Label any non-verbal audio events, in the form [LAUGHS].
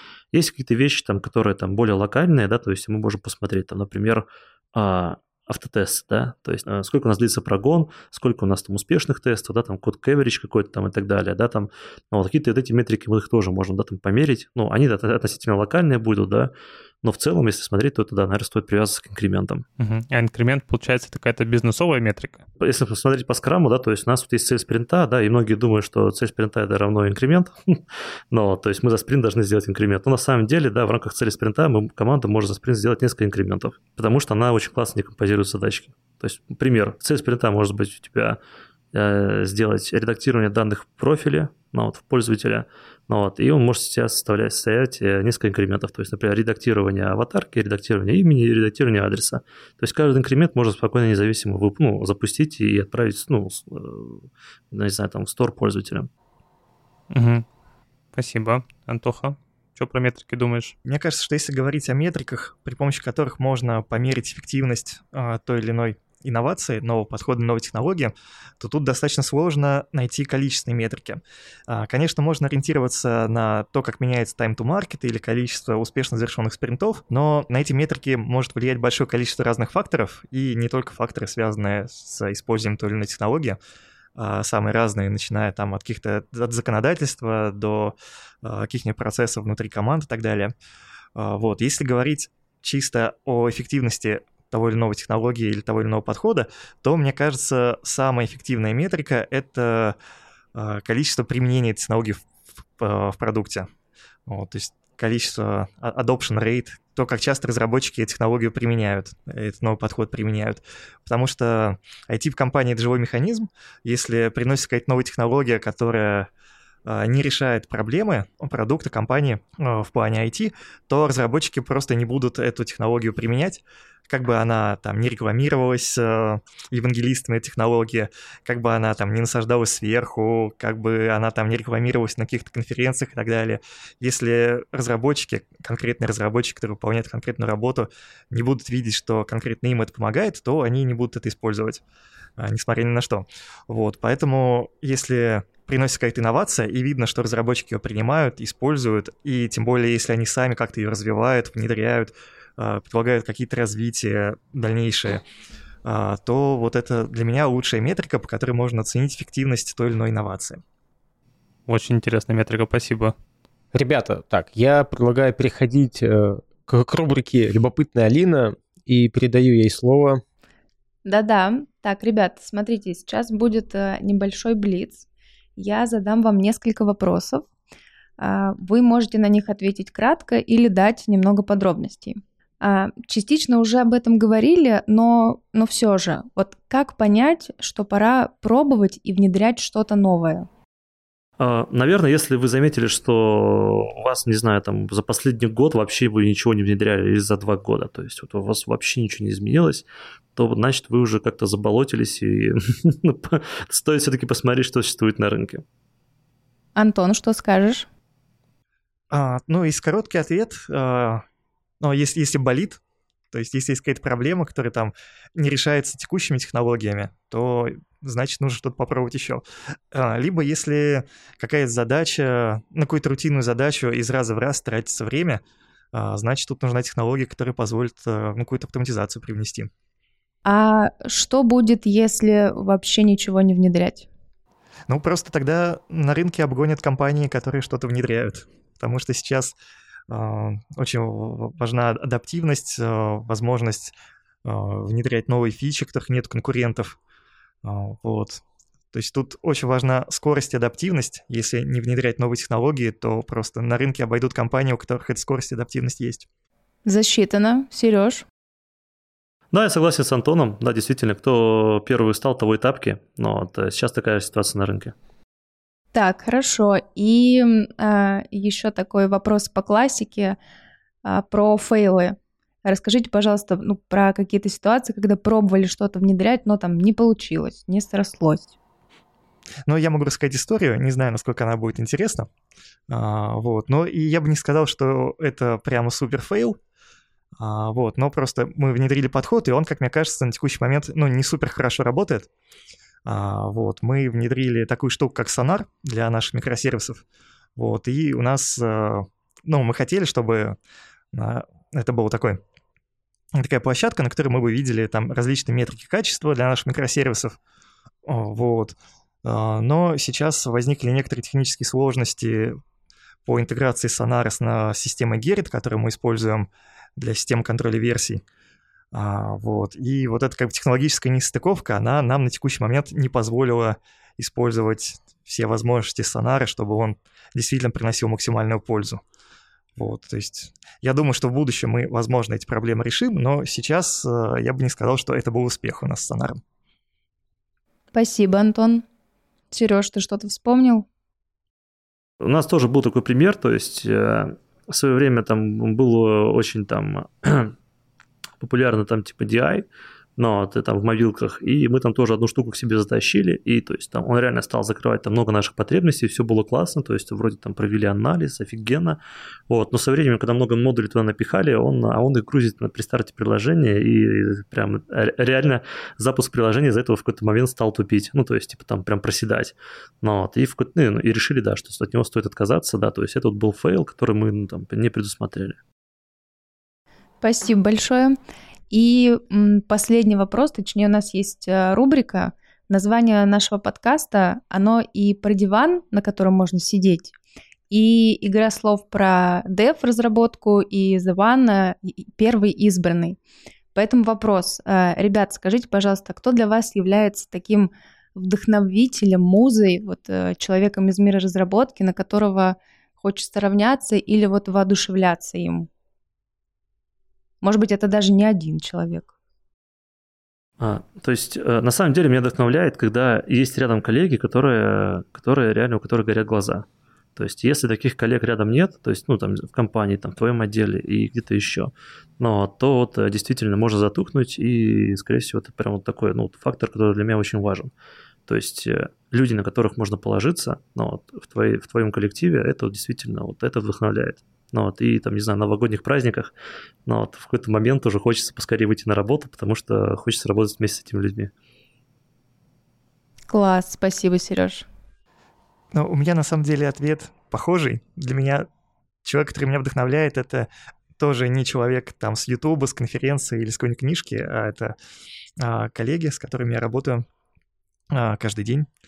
Есть какие-то вещи там, которые там более локальные, да, то есть мы можем посмотреть, там, например, а, автотест, да, то есть э, сколько у нас длится прогон, сколько у нас там успешных тестов, да, там код coverage какой-то там и так далее, да, там, ну, вот какие-то вот эти метрики мы их тоже можем, да, там померить, ну, они относительно локальные будут, да, но в целом, если смотреть, то это, да, наверное, стоит привязываться к инкрементам. Угу. А инкремент, получается, это какая-то бизнесовая метрика? Если посмотреть по скраму, да, то есть у нас вот есть цель спринта, да, и многие думают, что цель спринта это равно инкремент, [LAUGHS] но, то есть мы за спринт должны сделать инкремент. Но на самом деле, да, в рамках цели спринта мы, команда может за спринт сделать несколько инкрементов, потому что она очень классно декомпозирует задачки. То есть, пример, цель спринта может быть у тебя э, сделать редактирование данных в профиле, ну, вот, в пользователя, вот, и он может сейчас составлять, составлять э, несколько инкрементов, то есть, например, редактирование аватарки, редактирование имени, редактирование адреса. То есть каждый инкремент можно спокойно, независимо ну, запустить и отправить, ну, э, не знаю, там, в стор пользователям. Угу. Спасибо. Антоха, что про метрики думаешь? Мне кажется, что если говорить о метриках, при помощи которых можно померить эффективность а, той или иной инновации, нового подхода, новой технологии, то тут достаточно сложно найти количественные метрики. А, конечно, можно ориентироваться на то, как меняется time to market или количество успешно завершенных спринтов, но на эти метрики может влиять большое количество разных факторов, и не только факторы, связанные с использованием той или иной технологии, а, самые разные, начиная там от каких-то от законодательства до а, каких-нибудь процессов внутри команд и так далее. Вот, если говорить чисто о эффективности того или иного технологии или того или иного подхода, то, мне кажется, самая эффективная метрика — это а, количество применения технологий в, в, в продукте. Вот, то есть количество adoption rate, то, как часто разработчики технологию применяют, этот новый подход применяют. Потому что IT в компании — это живой механизм. Если приносит какая-то новая технология, которая а, не решает проблемы продукта компании а, в плане IT, то разработчики просто не будут эту технологию применять, как бы она там не рекламировалась э, евангелистами технологии, как бы она там не насаждалась сверху, как бы она там не рекламировалась на каких-то конференциях и так далее. Если разработчики, конкретные разработчики, которые выполняют конкретную работу, не будут видеть, что конкретно им это помогает, то они не будут это использовать, э, несмотря ни на что. Вот, поэтому если приносит какая-то инновация, и видно, что разработчики ее принимают, используют, и тем более, если они сами как-то ее развивают, внедряют, а, предполагают какие-то развития дальнейшие, а, то вот это для меня лучшая метрика, по которой можно оценить эффективность той или иной инновации. Очень интересная метрика, спасибо. Ребята, так, я предлагаю переходить э, к, к рубрике «Любопытная Алина» и передаю ей слово. Да-да. Так, ребят, смотрите, сейчас будет э, небольшой блиц. Я задам вам несколько вопросов. А, вы можете на них ответить кратко или дать немного подробностей. А, частично уже об этом говорили, но, но все же, вот как понять, что пора пробовать и внедрять что-то новое? А, наверное, если вы заметили, что у вас, не знаю, там за последний год вообще вы ничего не внедряли или за два года, то есть вот у вас вообще ничего не изменилось, то значит вы уже как-то заболотились и [LAUGHS] ну, стоит все-таки посмотреть, что существует на рынке. Антон, что скажешь? А, ну, есть короткий ответ. А, но если, если болит, то есть если есть какая-то проблема, которая там не решается текущими технологиями, то значит нужно что-то попробовать еще. А, либо если какая-то задача, на какую-то рутинную задачу из раза в раз тратится время, а, значит тут нужна технология, которая позволит а, ну, какую-то автоматизацию привнести. А что будет, если вообще ничего не внедрять? Ну, просто тогда на рынке обгонят компании, которые что-то внедряют. Потому что сейчас очень важна адаптивность, а, возможность а, внедрять новые фичи, которых нет конкурентов. Вот. То есть тут очень важна скорость и адаптивность. Если не внедрять новые технологии, то просто на рынке обойдут компании, у которых эта скорость и адаптивность есть. Засчитано. Сереж? Да, я согласен с Антоном. Да, действительно, кто первый стал, того и тапки. Но вот э, сейчас такая ситуация на рынке. Так, хорошо. И а, еще такой вопрос по классике а, про фейлы. Расскажите, пожалуйста, ну, про какие-то ситуации, когда пробовали что-то внедрять, но там не получилось, не срослось. Но я могу рассказать историю, не знаю, насколько она будет интересна. А, вот. Но и я бы не сказал, что это прямо супер фейл. А, вот. Но просто мы внедрили подход, и он, как мне кажется, на текущий момент ну, не супер хорошо работает. А, вот. Мы внедрили такую штуку, как сонар для наших микросервисов. Вот. И у нас, а, ну, мы хотели, чтобы а, это был такой такая площадка, на которой мы бы видели там различные метрики качества для наших микросервисов. Вот. Но сейчас возникли некоторые технические сложности по интеграции Sonaris на системы Gerrit, которую мы используем для системы контроля версий. А, вот. И вот эта как бы технологическая нестыковка, она нам на текущий момент не позволила использовать все возможности Sonara, чтобы он действительно приносил максимальную пользу. Вот, то есть я думаю, что в будущем мы, возможно, эти проблемы решим, но сейчас э, я бы не сказал, что это был успех у нас с Сонаром. Спасибо, Антон. Сереж, ты что-то вспомнил? У нас тоже был такой пример, то есть э, в свое время там было очень там популярно там типа DI, но ты там в мобилках, и мы там тоже одну штуку к себе затащили, и то есть там он реально стал закрывать там много наших потребностей, все было классно, то есть вроде там провели анализ, офигенно, вот, но со временем, когда много модулей туда напихали, он, а он их грузит на при старте приложения, и прям реально запуск приложения из-за этого в какой-то момент стал тупить, ну, то есть, типа, там прям проседать, ну, вот, и, в, ну, и решили, да, что от него стоит отказаться, да, то есть это вот был фейл, который мы ну, там не предусмотрели. Спасибо большое. И последний вопрос, точнее, у нас есть э, рубрика. Название нашего подкаста, оно и про диван, на котором можно сидеть, и игра слов про dev разработку и The One, первый избранный. Поэтому вопрос. Э, ребят, скажите, пожалуйста, кто для вас является таким вдохновителем, музой, вот э, человеком из мира разработки, на которого хочется равняться или вот воодушевляться им? Может быть, это даже не один человек. А, то есть, э, на самом деле, меня вдохновляет, когда есть рядом коллеги, которые, которые реально, у которых горят глаза. То есть, если таких коллег рядом нет, то есть, ну, там, в компании, там, в твоем отделе и где-то еще, но то вот э, действительно можно затухнуть, и, скорее всего, это прям вот такой, ну, фактор, который для меня очень важен. То есть, э, люди, на которых можно положиться, ну, вот, в, твоей, в твоем коллективе, это вот действительно, вот это вдохновляет. Ну вот, и там, не знаю, на новогодних праздниках, но вот в какой-то момент уже хочется поскорее выйти на работу, потому что хочется работать вместе с этими людьми. Класс, спасибо, Сереж. Ну, у меня на самом деле ответ похожий. Для меня человек, который меня вдохновляет, это тоже не человек там с Ютуба, с конференции или с какой-нибудь книжки, а это а, коллеги, с которыми я работаю а, каждый день.